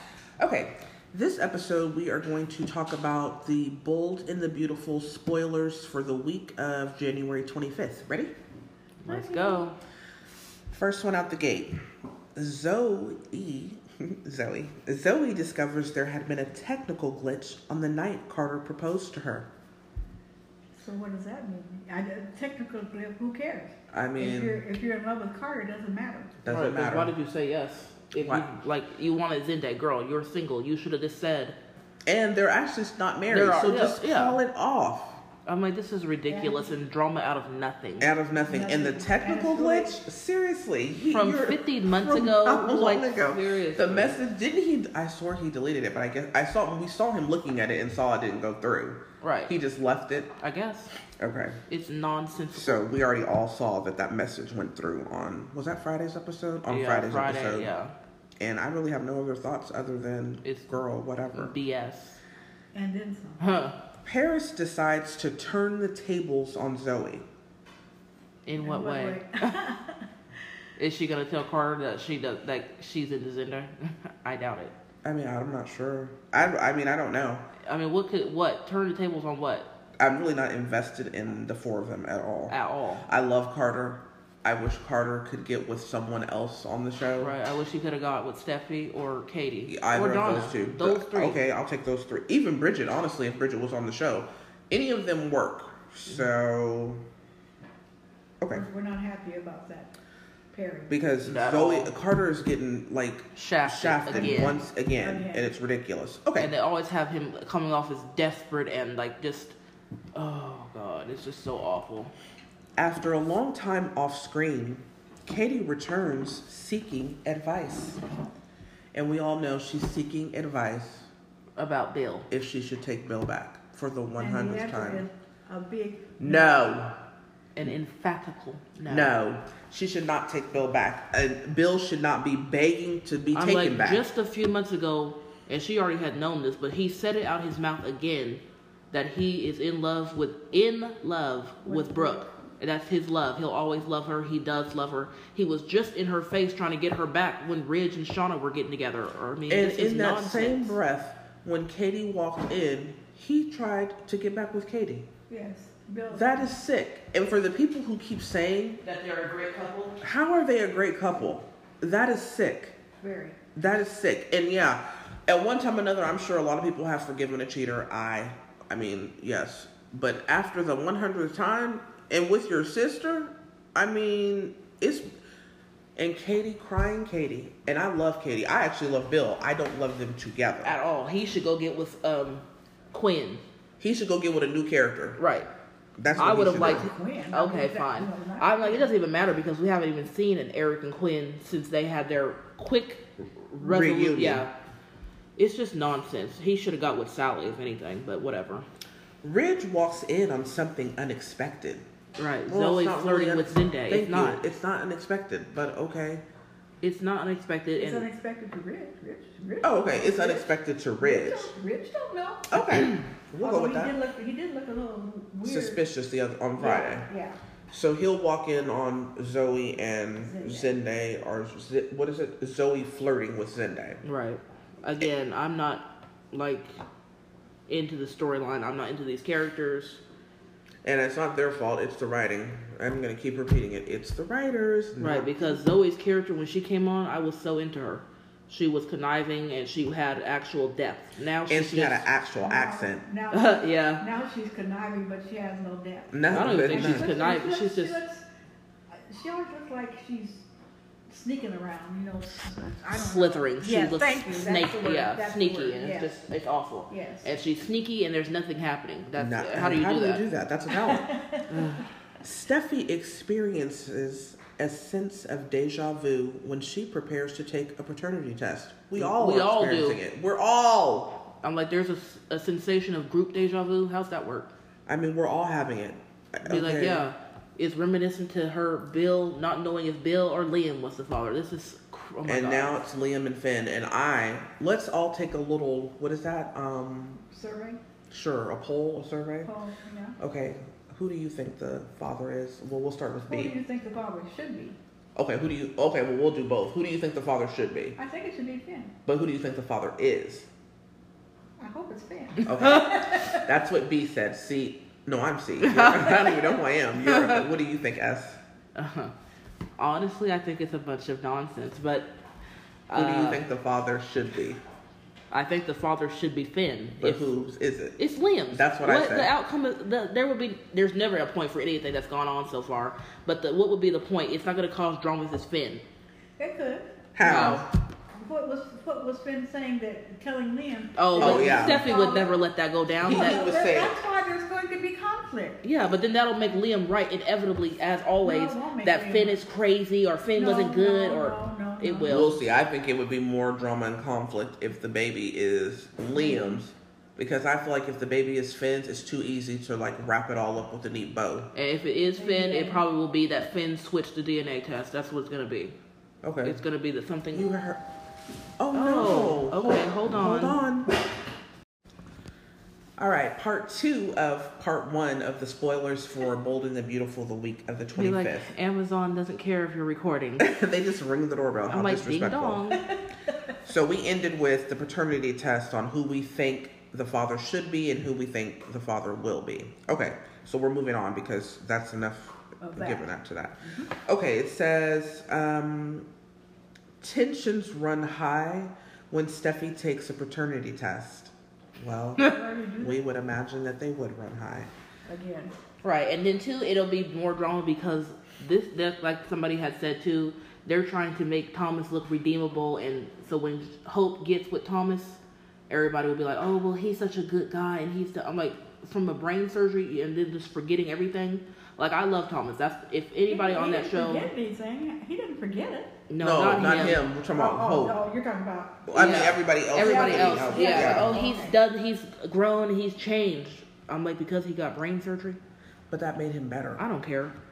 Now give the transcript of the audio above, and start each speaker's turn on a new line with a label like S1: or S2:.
S1: Okay, this episode we are going to talk about the Bold and the Beautiful spoilers for the week of January 25th. Ready?
S2: Let's go.
S1: First one out the gate. Zoe, Zoe, Zoe discovers there had been a technical glitch on the night Carter proposed to her.
S3: So what does that mean? I, uh, technical glitch, who cares?
S1: I
S3: if you're
S1: mean,
S3: if you're in love with Carter, it doesn't matter.
S1: doesn't
S2: Right, 'cause
S1: matter.
S2: Why did you say yes? If you,
S1: Why?
S2: like you wanted Zenday girl, you're single. You should have just said.
S1: and they're actually not married,
S2: There are-
S1: so
S2: yeah,
S1: just
S2: yeah.
S1: call it off
S2: I'm like, this is ridiculous and drama out of nothing.
S1: out of nothing. And the
S3: Nothing.
S1: technical
S3: Absolutely.
S1: glitch, seriously, he-
S2: From
S1: you're-
S2: 50 months
S1: from
S2: ago,
S1: how long
S2: like,
S1: ago?
S2: seriously.
S1: the message didn't he? I swore he deleted it, but I guess I saw we saw him looking at it and saw it didn't go through.
S2: Right.
S1: He just left it.
S2: I guess
S1: Okay.
S2: it's nonsense.
S1: So we already all saw that that message went through on was that Friday's episode on
S2: yeah,
S1: Friday's
S2: Friday,
S1: episode.
S2: yeah.
S1: And I really have no other thoughts other than
S2: It's-
S1: girl whatever.
S2: BS.
S3: And then some.
S2: Huh.
S1: Paris decides to turn the tables on Zoe.
S2: In what, way? Is she gonna tell Carter that she does that she's into Zender? I doubt it.
S1: I mean, I'm not sure. I, I mean, I don't know.
S2: I mean, what could what turn the tables on what
S1: I'm really not invested in the four of them at all.
S2: at all?
S1: I love Carter. I wish Carter could get with someone else on the show.
S2: Right. I wish you could have got with Stephanie or Katie
S1: Either
S2: or Donna.
S1: of those two.
S2: Those
S1: But-
S2: three.
S1: Okay, I'll take those three. Even Bridget, honestly, if Bridget was on the show, any of them work.
S2: Mm-hmm.
S1: So, okay,
S3: We're not happy about that pairing.
S1: because
S2: Not
S1: Zoe
S2: all.
S1: Carter is getting like
S2: Shafted,
S1: shafted
S2: again.
S1: once again,
S3: Again.
S1: and it's ridiculous. Okay,
S2: And they always have him coming off as desperate and like just, oh god, it's just so awful.
S1: after a long time off screen, Katie returns seeking advice, and we all know she's seeking advice
S2: About Bill.
S1: if she should take Bill back for the one
S3: and the
S1: hundredth
S3: answer
S1: time.
S3: is a big
S1: No.
S2: An emphatical no.
S1: No, she should not take Bill back. And Bill should not be begging to be
S2: I'm
S1: taken
S2: like
S1: back.
S2: just a few months ago, and she already had known this, but he said it out his mouth again that he is in love with in love with Brooke. And that's his love. He'll always love her. He does love her. He was just in her face trying to get her back when Ridge and Shauna were getting together. Or I mean,
S1: and
S2: this is
S1: in that
S2: nonsense.
S1: same breath, when Katie walked in, he tried to get back with Katie.
S3: yes. Bill
S1: That is sick. And for the people who keep saying,
S2: that they're a great couple.
S1: how are they a great couple? That is sick.
S3: very
S1: That is sick. And yeah, at one time or another, I'm sure a lot of people have forgiven a cheater. I, I mean, yes. But after the 100th time, and with your sister, I mean, it's. And Katie crying, Katie. And I love Katie. I actually love Bill. I don't love them together.
S2: at all. He should go get with um Quinn.
S1: He should go get with a new character.
S2: Right.
S1: That's what
S2: I
S1: he
S2: would have
S1: should
S2: liked
S1: do.
S3: Quinn.
S2: Okay,
S3: That-
S2: fine.
S3: no, not-
S2: I'm like it doesn't even matter because we haven't even seen an Eric and Quinn since they had their quick
S1: Reunion.
S2: resolution. Yeah. It's just nonsense. He should have got with Sally if anything, but whatever.
S1: Ridge walks in on something unexpected.
S2: Right.
S1: Well, it's
S2: Zoe's
S1: not
S2: flirting
S1: really
S2: with
S1: un-
S2: Zenday.
S1: Thank
S2: It's not.
S1: You. It's not unexpected, but okay.
S2: It's not unexpected
S3: It's
S2: and
S3: unexpected to Rich. Rich. Rich.
S1: Oh, okay. It's unexpected to Ridge.
S3: Don't, Rich don't know.
S1: Okay, we'll go
S3: Although
S1: with
S3: he
S1: that.
S3: Did look, he did look a little weird.
S1: Suspicious the other on
S3: Yeah,
S1: Friday,
S3: Yeah.
S1: so he'll walk in on Zoe and Zenday, or Z- what is it? Zoe flirting with Zenday.
S2: right. Again, I'm not like into the storyline. I'm not into these characters.
S1: And it's not their fault; it's the writing. I'm gonna keep repeating it. It's the writers, not-
S2: Right, because Zoe's character when she came on, I was so into her. She was conniving and she had actual depth. Now she's
S1: and she had an
S2: just,
S1: actual accent.
S3: Now, now,
S2: an yeah.
S3: now she's conniving, but she has no depth.
S1: No,
S2: I don't even think
S1: but
S2: she's
S1: no.
S3: She looks-
S2: conniving,
S3: she
S2: she's
S3: looks-
S2: just-
S3: She, looks, she always looks like she's sneaking around, you know. s- I don't know.
S2: Slithering. She
S3: Yeah,
S2: looks
S3: thank you. That's
S2: snake-
S3: the word.
S2: yeah,
S3: That's the
S2: sneaky
S3: word.
S2: and
S3: Yes.
S2: it's just it's awful.
S3: Yes.
S2: And she's sneaky and there's nothing happening. That's
S1: Not-
S2: how do you do that?
S1: That's a talent. Steffi experiences a sense of deja vu when she prepares to take a paternity test. We all
S2: We
S1: are
S2: all do.
S1: experiencing it. We're all.
S2: I'm like there's a, s- a sensation of group deja vu. How's that work?
S1: I mean, we're all having it.
S2: Be like, yeah, it's reminiscent to her Bill not knowing if Bill or Liam was the father. This is cr- Oh my
S1: and
S2: God.
S1: now it's Liam and Finn and I. Let's all take a little. What is that? Um,
S3: Survey?
S1: sure, a poll, a survey.
S3: Paul, yeah.
S1: Okay, who do you think the father is? Well, we'll start with
S3: Who do
S1: B.
S3: you think the father should be?
S1: Okay, who do you? Okay, well we'll do both. Who do you think the father should be?
S3: I think it should be Finn.
S1: But who do you think the father is?
S3: I hope it's Finn.
S1: Okay, that's what B said. C. No, I'm C. You're- I don't even know who I am. You're, what do you think? S.
S2: Uh-huh. Honestly, I think it's a bunch of nonsense, but
S1: Who do you
S2: uh,
S1: think the father should be?
S2: I think the father should be Finn.
S1: But
S2: if-
S1: whose is it?
S2: It's Liam's.
S1: That's what I said.
S2: The outcome of the, there would be there's never a point for anything that's gone on so far. But the, what would be the point? It's not going to cause drama if it's Finn.
S3: It could.
S1: How?
S3: What was what was Finn saying that telling Liam?
S2: Oh,
S1: Oh,
S2: but
S1: yeah.
S2: Stephanie would never let that go down.
S1: He-
S2: That-
S1: he
S3: Well,
S1: was
S3: that-
S1: saying-
S3: that's why there's going to be conflict.
S2: yeah, but then that'll make Liam right inevitably, as always,
S3: No, it won't make
S2: that
S3: Liam
S2: Finn is crazy or Finn
S3: No,
S2: wasn't good
S3: no,
S2: or
S3: no, no,
S2: it
S3: no.
S2: will.
S1: We'll see. I think it would be more drama and conflict if the baby is Liam's, because I feel like if the baby is Finn's, it's too easy to like wrap it all up with a neat bow.
S2: And if it is Finn, it probably will be that Finn switched the DNA test. That's what it's going to be.
S1: Okay.
S2: It's going to be that something.
S1: you heard? Oh,
S2: Oh,
S1: no.
S2: okay, hold on.
S1: Hold on. All right, part two of part one of the spoilers for Bold and the Beautiful, the week of the
S2: be
S1: twenty
S2: like,
S1: fifth.
S2: Amazon doesn't care if you're recording.
S1: they just ring the doorbell. How
S2: I'm like, ding
S1: disrespectful.
S2: dong.
S1: So we ended with the paternity test on who we think the father should be and who we think the father will be. Okay, so we're moving on because that's enough
S3: Of that.
S1: given up to that. Okay, it says um, tensions run high when Steffi takes a paternity test. Well,
S3: Where did you-
S1: we would imagine that they would run high.
S3: Again,
S2: Right, and then too, it'll be more drama because this, that, like somebody had said too, they're trying to make Thomas look redeemable, and so when Hope gets with Thomas, everybody will be like, "Oh, well, he's such a good guy," and he's. The, I'm like, from a brain surgery, and then just forgetting everything. Like, I love Thomas. That's if anybody
S3: He-
S2: on
S3: he
S2: that
S3: didn't
S2: show.
S3: Forget anything. He didn't forget it.
S2: No,
S1: no,
S2: not, him.
S1: We're talking about
S3: oh,
S1: Hope.
S3: oh, no, you're talking about.
S1: I mean,
S2: Yeah.
S1: everybody else.
S2: Everybody
S1: would be
S2: else,
S1: Hope.
S2: yeah.
S3: yeah.
S2: like, oh, he's done. He's grown. He's changed. I'm like, because he got brain surgery.
S1: But that made him better.
S2: I don't care.